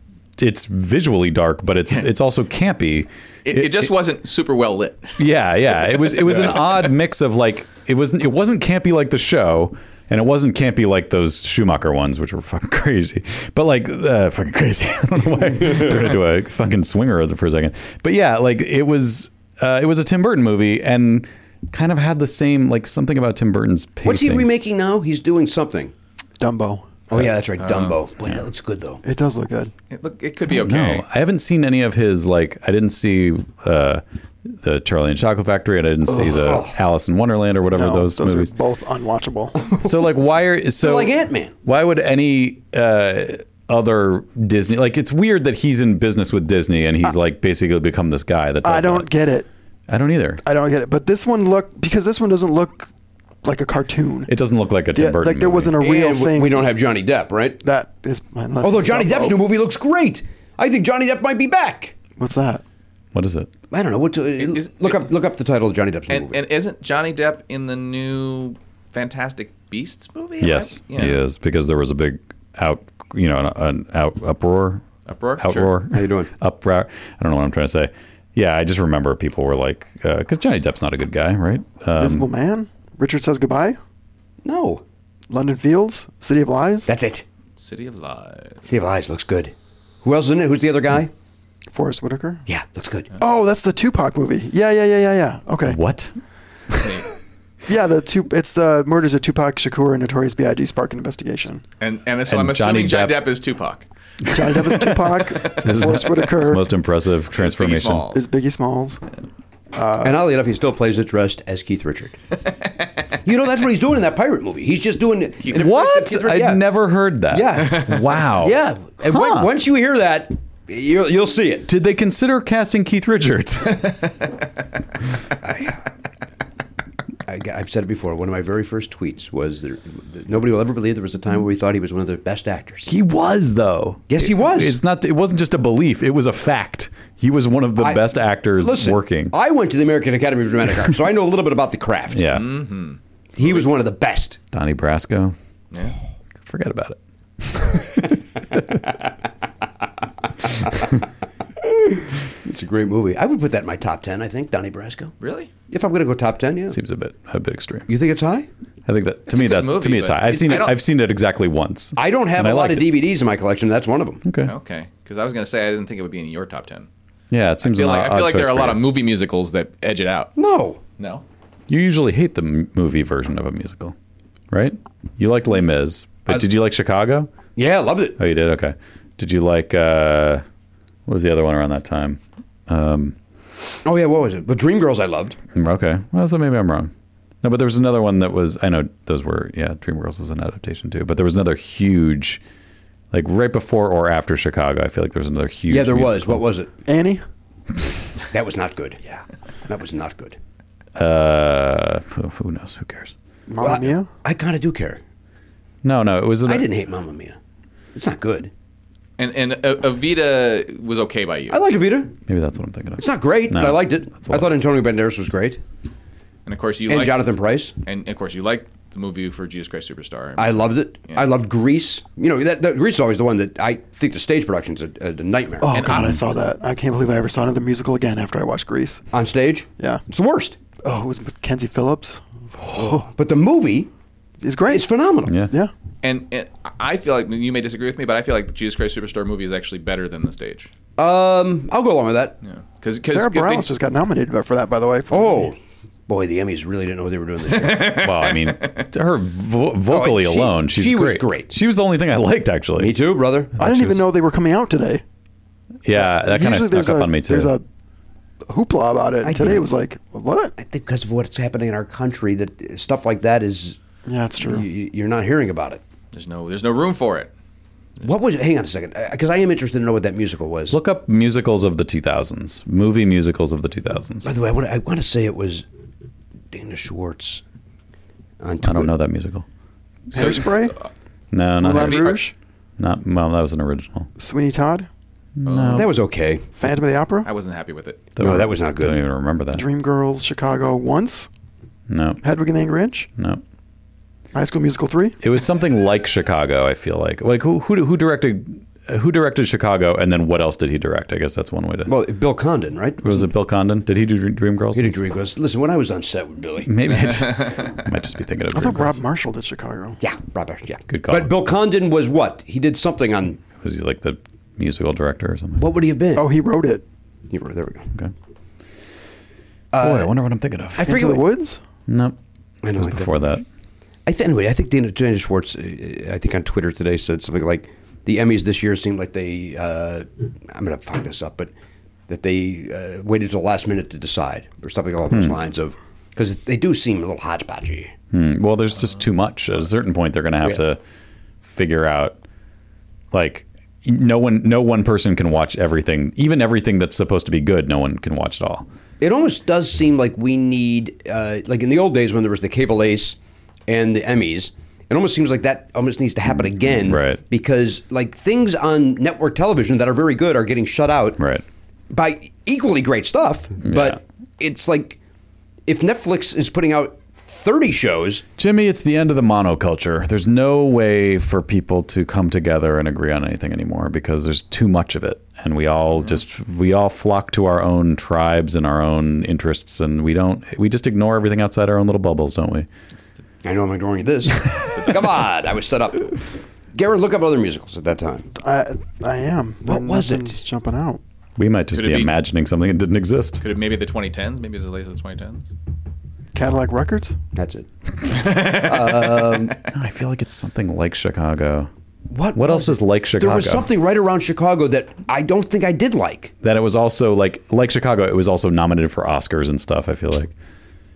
It's visually dark, but it's it's also campy. It, it just wasn't super well lit. Yeah, yeah. It was it was an odd mix of like it wasn't it wasn't campy like the show, and it wasn't campy like those Schumacher ones, which were fucking crazy. But like uh, fucking crazy. I don't know why I turned into a fucking swinger for a second. But yeah, like it was uh, it was a Tim Burton movie and kind of had the same like something about Tim Burton's pacing. What's he remaking now? He's doing something. Dumbo. Oh yeah, that's right, Oh. Dumbo. Boy, that looks good though. It does look good. It, look, it could I be don't know. okay. I haven't seen any of his like. I didn't see uh, the Charlie and Chocolate Factory, and I didn't see the Alice in Wonderland or whatever No, those, those movies. are both unwatchable. so like why are so like Ant-Man. Why would any uh, other Disney like it's weird that he's in business with Disney and he's like basically become this guy that does I don't that. get it. I don't either. I don't get it. But this one looked because this one doesn't look like a cartoon. It doesn't look like a Tim Yeah, Burton. like there movie. wasn't a real And we- thing. We don't have Johnny Depp, right? That is unless Although it's Johnny Dumbo. Depp's new movie looks great. I think Johnny Depp might be back. What's that? What is it? I don't know. What to, look up look up the title of Johnny Depp's And, movie. and isn't Johnny Depp in the new Fantastic Beasts movie? Yes, Yeah. he is because there was a big out, you know, an, an out uproar, Uproar? outroar. Sure. How you doing? uproar. I don't know what I'm trying to say. Yeah, I just remember people were like, because Johnny Depp's not a good guy, right? Um, Invisible Man. Richard says goodbye. No. London Fields. City of Lies. That's it. City of Lies. Steve Eyes looks good. Who else is in it? Who's the other guy? Forrest Whitaker. Yeah, looks good. Oh, that's the Tupac movie. Yeah, yeah, yeah, yeah, yeah. Okay. What? Yeah, the two. It's the murders of Tupac Shakur and Notorious B.I.G. spark an investigation. And and so And I'm Johnny assuming Johnny Depp is Tupac. Johnny Depp is Tupac. his- Forrest his Whitaker most impressive transformation. Smalls. is Biggie Smalls. Uh, and oddly enough, he still plays it dressed as Keith Richard. you know, that's what he's doing in that pirate movie. He's just doing an impression of What? Keith Richard. I'd Yeah. never heard that. Yeah. wow. Yeah. And when- once you hear that, you'll, you'll see it. Did they consider casting Keith Richards? I, have said it before. One of my very first tweets was there, that nobody will ever believe there was a time where we thought he was one of the best actors. he was though. Yes, he was. It's not. It wasn't just a belief. It was a fact. He was one of the I- best actors Listen, working. I went to the American Academy of Dramatic Arts, so I know a little bit about the craft. yeah. Mm-hmm. He was one of the best. Donnie Brasco. Yeah. Forget about it. It's a great movie. I would put that in my top 10, I think, Donnie Brasco. Really? If I'm going to go top 10, yeah. Seems a bit a bit extreme. You think it's high? I think that to me a good that to movie, me it's but high. I've seen I it. don't- I've seen it exactly once. I don't have And a I lot of liked it. Hmm. DVDs in my collection. That's one of them. Okay. Okay. Because I was gonna say I didn't think it would be in your top ten. Yeah, it I seems feel an like odd- I odd feel like choice there are a for lot you. of movie musicals that edge it out. No. No. You usually hate the m- movie version of a musical, right? You liked Les Mis, but did you like Chicago? Yeah, I loved it. Oh, you did. Okay. Did you like uh, what was the other one around that time? Um, Oh, yeah, what was it? But Dreamgirls I loved. okay. Well, so maybe I'm wrong. No, but there was another one that was. I know those were. Yeah, Dreamgirls was an adaptation too. But there was another huge, like right before or after Chicago. I feel like there was another huge. yeah, there was. musical. What was it? Annie. That was not good. Yeah. That was not good. Uh, who who knows? Who cares? Mamma Well, Mia. I kind of do care. No, no. It was. An, I didn't hate Mamma Mia. It's not good. And and uh, Evita was okay by you. I liked Evita. Maybe that's what I'm thinking of. It's not great, No, but I liked it. that's a I lot. thought Antonio Banderas was great. and of course you and liked, Jonathan Price. And of course you liked the movie for Jesus Christ Superstar. I loved it. Yeah. I loved Grease. You know, that, that Grease is always the one that I think the stage production's a, a nightmare. Oh God, I saw that. I can't believe I ever saw another musical again after I watched Grease. On stage? Yeah. It's the worst. Oh, it was with Kenzie Phillips. But the movie It's great. is phenomenal. Yeah. yeah. and, and I feel like you may disagree with me, but I feel like the Jesus Christ Superstar movie is actually better than the stage. Um, I'll go along with that. Yeah. Because Sarah Bareilles just got nominated for that, by the way. for- Oh, boy, the Emmys really didn't know what they were doing this year. Well, I mean, her vo- vocally Oh, she- alone, she's she was great. great. She was the only thing I liked, actually. Me too, brother. I didn't even know they were coming out today. Yeah, that kind of Usually snuck there's up a- on me too. There's a hoopla about it. I Today think- it was like, what? I think because of what's happening in our country, that stuff like that is. Yeah, that's true. You, you're not hearing about it. There's no there's no room for it. What was? Hang on a second, because I am interested to know what that musical was. Look up musicals of the 2000s, movie musicals of the 2000s. By the way, I want, I want to say it was Dana Schwartz. On I don't know that musical. Hairspray? uh, No, not Moulin Hairspray. Rouge? Not well. That was an original. Sweeney Todd? No, That was okay. Phantom of the Opera? I wasn't happy with it. No, that was not I don't good. even remember that. Dreamgirls, Chicago Once? No, Hedwig and the Angry Inch? no. High School Musical 3? It was something like Chicago. I feel like like who who who directed who directed Chicago, and then what else did he direct? I guess that's one way to. Well, Bill Condon, right? was it Bill Condon? Did he do Dream- Dreamgirls? He did Dreamgirls. Listen, when I was on set with Billy, Maybe I, did. I might just be thinking of I thought Rob Dreamgirls. Marshall did Chicago. yeah, Robert, yeah, Good call. But Bill Condon was what? He did something on. Was he like the musical director or something? What would he have been? Oh, he wrote it. He- there we go. Okay. Boy, I wonder what I'm thinking of. I Into forget the what- Woods? nope. I It know was I did. before that. I th- anyway, I think Dana, Dana Schwartz, uh, I think on Twitter today said something like, "The Emmys this year seemed like they, uh, I'm going to fuck this up, but that they uh, waited till the last minute to decide or something along those lines of because they do seem a little hodgepodgey." Hmm. Well, there's just too much. At a certain point, they're going to have Yeah. to figure out, like, no one, no one person can watch everything. Even everything that's supposed to be good, no one can watch it all. It almost does seem like we need, uh, like in the old days when there was the cable ace and the Emmys. It almost seems like that almost needs to happen again, Right. Because like things on network television that are very good are getting shut out, Right. by equally great stuff, Mm-hmm. but it's like if Netflix is putting out 30 shows, Jimmy, it's the end of the monoculture. There's no way for people to come together and agree on anything anymore because there's too much of it, and we all just we all flock to our own tribes and our own interests, and we don't we just ignore everything outside our own little bubbles, don't we? I know I'm ignoring this. Come on, I was set up. Garrett, look up other musicals at that time. I I am. What was it? Nothing's jumping out. We might just Could it be, be- imagining something that didn't exist. Could have maybe the 2010s, maybe it was the late of the 2010s. Cadillac Records? That's it. No, I feel like it's something like Chicago. What? What was else is it? like Chicago? There was something right around Chicago that I don't think I did like. that it was also like like Chicago. It was also nominated for Oscars and stuff. I feel like